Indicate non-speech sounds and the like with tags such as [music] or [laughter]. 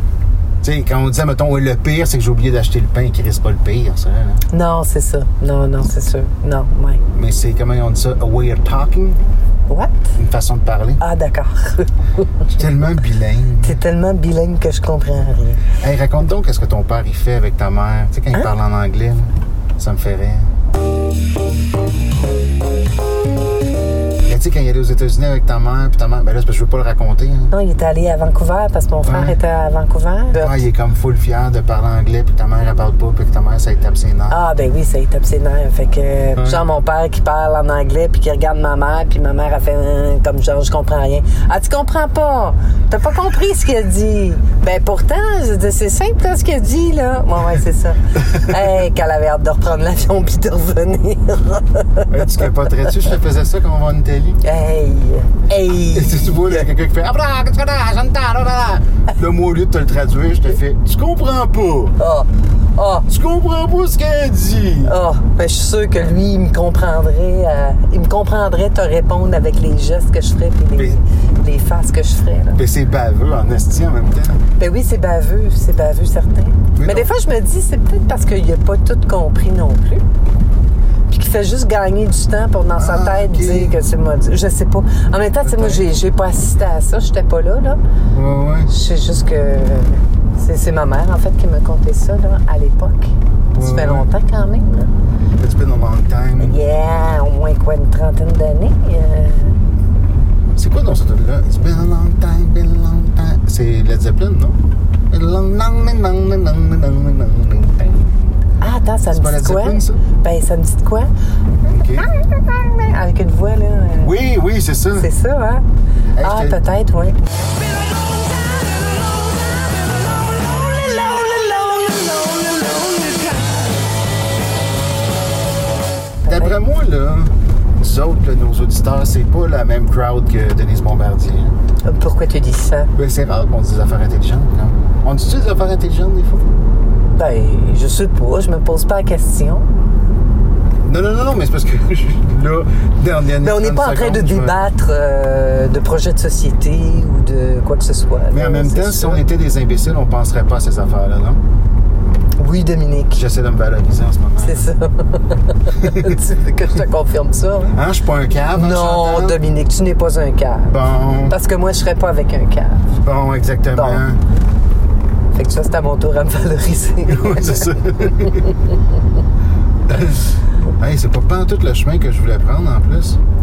Tu sais, quand on dit, mettons, ouais, le pire, c'est que j'ai oublié d'acheter le pain, qui risque pas le pire, ça. là. Non, c'est ça. Non, non, c'est sûr. Non, ouais. Mais c'est, comment on dit ça, a way of talking, What? une façon de parler. Ah, d'accord. [laughs] Je suis tellement bilingue. T'es tellement bilingue que je comprends rien. Hey, raconte donc qu'est-ce que ton père, il fait avec ta mère. Tu sais, quand il parle en anglais, là, ça me fait rire. Mais tu sais, quand il allait aux États-Unis avec ta mère, puis ta mère, ben là, c'est parce que je veux pas le raconter, hein. Non, il était allé à Vancouver parce que mon frère Ouais. était à Vancouver. Ah, il est comme full fier de parler anglais, puis que ta mère, elle parle pas, puis que ta mère, ça est abstinente. Ah ben oui, ça est obsédant. Fait que euh, genre mon père qui parle en anglais puis qui regarde ma mère puis ma mère a fait Hein, comme genre je comprends rien. Ah tu comprends pas. T'as pas compris ce qu'il a dit. Ben pourtant, je veux dire, c'est simple là, ce qu'il a dit là. Ouais ouais, c'est ça. hey, qu'elle avait hâte de reprendre l'avion puis de revenir. Hey, tu capoterais-tu, je te faisais ça quand on va en Italie? hey. Hey. [laughs] Et tu tu vois, là, quelqu'un qui fait Ah, brah, qu'est-ce que t'as? J'entends, là, là, là. Là, moi, au lieu de te le traduire, je te fais Tu comprends pas. Ah. Ah. Tu comprends pas ce qu'elle dit. Ah, ben, je suis sûre que lui, il me comprendrait. euh, il me comprendrait te répondre avec les gestes que je ferais puis les, Ben- les faces que je ferais. Là. Mais c'est baveux en esti en même temps. Ben oui, c'est baveux, c'est baveux certain. Mais, Mais non. des fois, je me dis, c'est peut-être parce qu'il n'a pas tout compris non plus. Puis qu'il fait juste gagner du temps pour, dans sa Ah, tête, ok. dire que c'est moi. Je sais pas. En même temps, tu sais, moi, Peut-être. j'ai j'ai pas assisté à ça. J'étais pas là, là. Ouais, ouais. Je sais juste que. C'est c'est ma mère, en fait, qui me contait ça, là, à l'époque. Ouais, Ça fait ouais. longtemps, quand même, là. It's been a long time. Yeah, au moins quoi, une trentaine d'années. euh. C'est quoi dans ce truc-là? It's been a long time, been a long time. C'est Led Zeppelin, non? Been a long, long, long, long, long, long, long, long, long, long time. Ah, attends, ça me C'est pas dit Led quoi? Zeppelin, ça? Ben, ça me dit de quoi? OK. Avec une voix, là. euh, Oui, oui, c'est ça. C'est ça, hein? Hey, ah, je te- peut-être, oui. D'après moi, là, nous autres, là, nos auditeurs, c'est pas la même crowd que Denise Bombardier. hein. Euh, Pourquoi tu dis ça? Ben, c'est rare qu'on dise des affaires intelligentes, non? On dit-tu des affaires intelligentes, des fois? Ben, je sais pas, je me pose pas la question. Non, non, non, non, mais c'est parce que [laughs] là, dernière Mais Ben, on n'est pas en train de débattre euh, de projets de société ou de quoi que ce soit. Mais en là, même c'est temps, si sûr. on était des imbéciles, on penserait pas à ces affaires-là, non? Oui, Dominique. J'essaie de me valoriser en ce moment. C'est ça. [laughs] tu veux que je te confirme ça? hein? Hein, je suis pas un cave, hein, Non, Chantal? Dominique, tu n'es pas un cave. Bon, Parce que moi, je serais pas avec un cave. bon, exactement. Fait que ça, c'est à mon tour à me valoriser. [laughs] Ouais, c'est ça. [laughs] hey, c'est pas pendant tout le chemin que je voulais prendre, en plus.